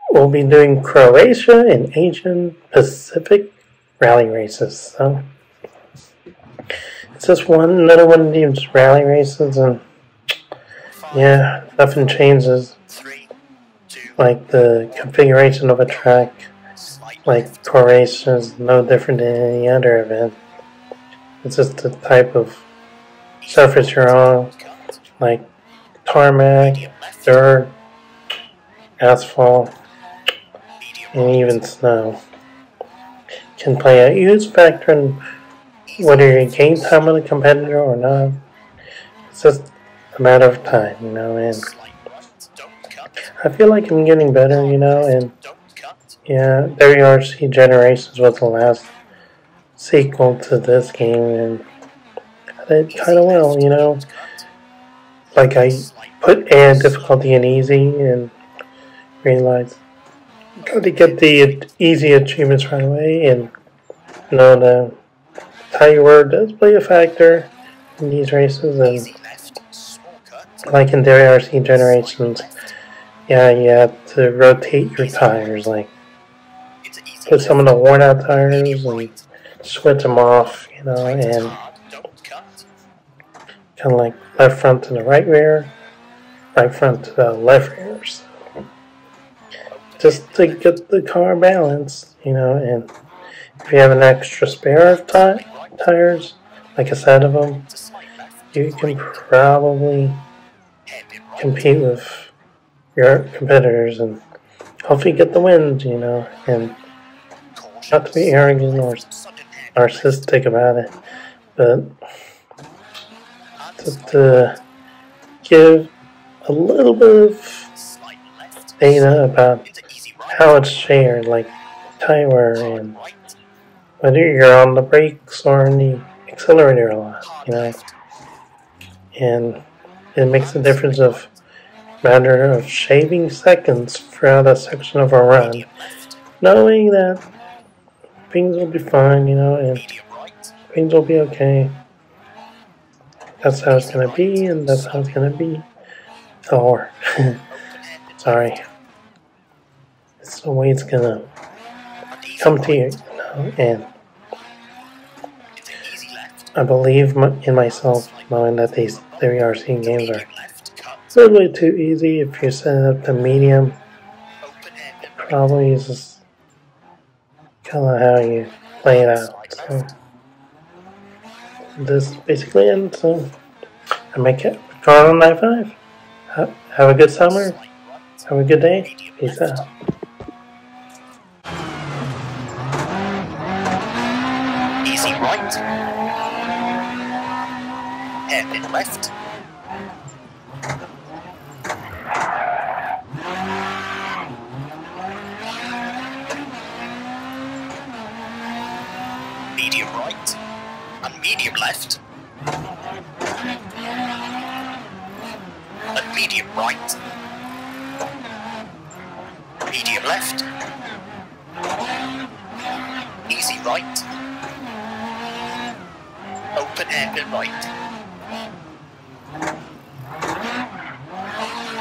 we'll be doing Croatia and Asian Pacific rally races. So, it's just one, another one of these rally races, and yeah, nothing changes. Like the configuration of a track, like Croatia is no different than any other event. It's just the type of surface you're on, like tarmac, dirt, asphalt, and even snow. Can play a huge factor in whether you gain time on a competitor or not. It's just a matter of time, you know, and I feel like I'm getting better, you know, and yeah, WRC Generations was the last sequel to this game, and I did kind of well, you know. Like I put add difficulty in easy and realized got to get the easy achievements right away, and you know the tire word does play a factor in these races, and like in WRC Generations, yeah, you have to rotate your tires, like put some of the worn out tires and switch them off, you know, and kind of like left front to the right rear, right front to the left rear. So just to get the car balanced, you know, and if you have an extra spare of ti- tires, like a set of them, you can probably compete with your competitors and hopefully get the wins, you know, and not to be arrogant or narcissistic about it, but to, to uh, give a little bit of data about how it's shared, like tire and whether you're on the brakes or on the accelerator a lot, you know. And it makes a difference of matter of shaving seconds throughout a section of a run, knowing that things will be fine, you know, and things will be okay. That's how it's gonna be, and that's how it's gonna be. Or, sorry, it's the way it's gonna come to you, you know, and I believe in myself knowing that these WRC games are a little bit too easy if you set up to medium. It probably is kind of how you play it out. So this basically ends. So I make it. Call on 95. Have a good summer. Have a good day. Peace out. Easy right. Hairpin left. Medium right. And medium left. And medium right. Medium left. Easy right. Open hairpin right.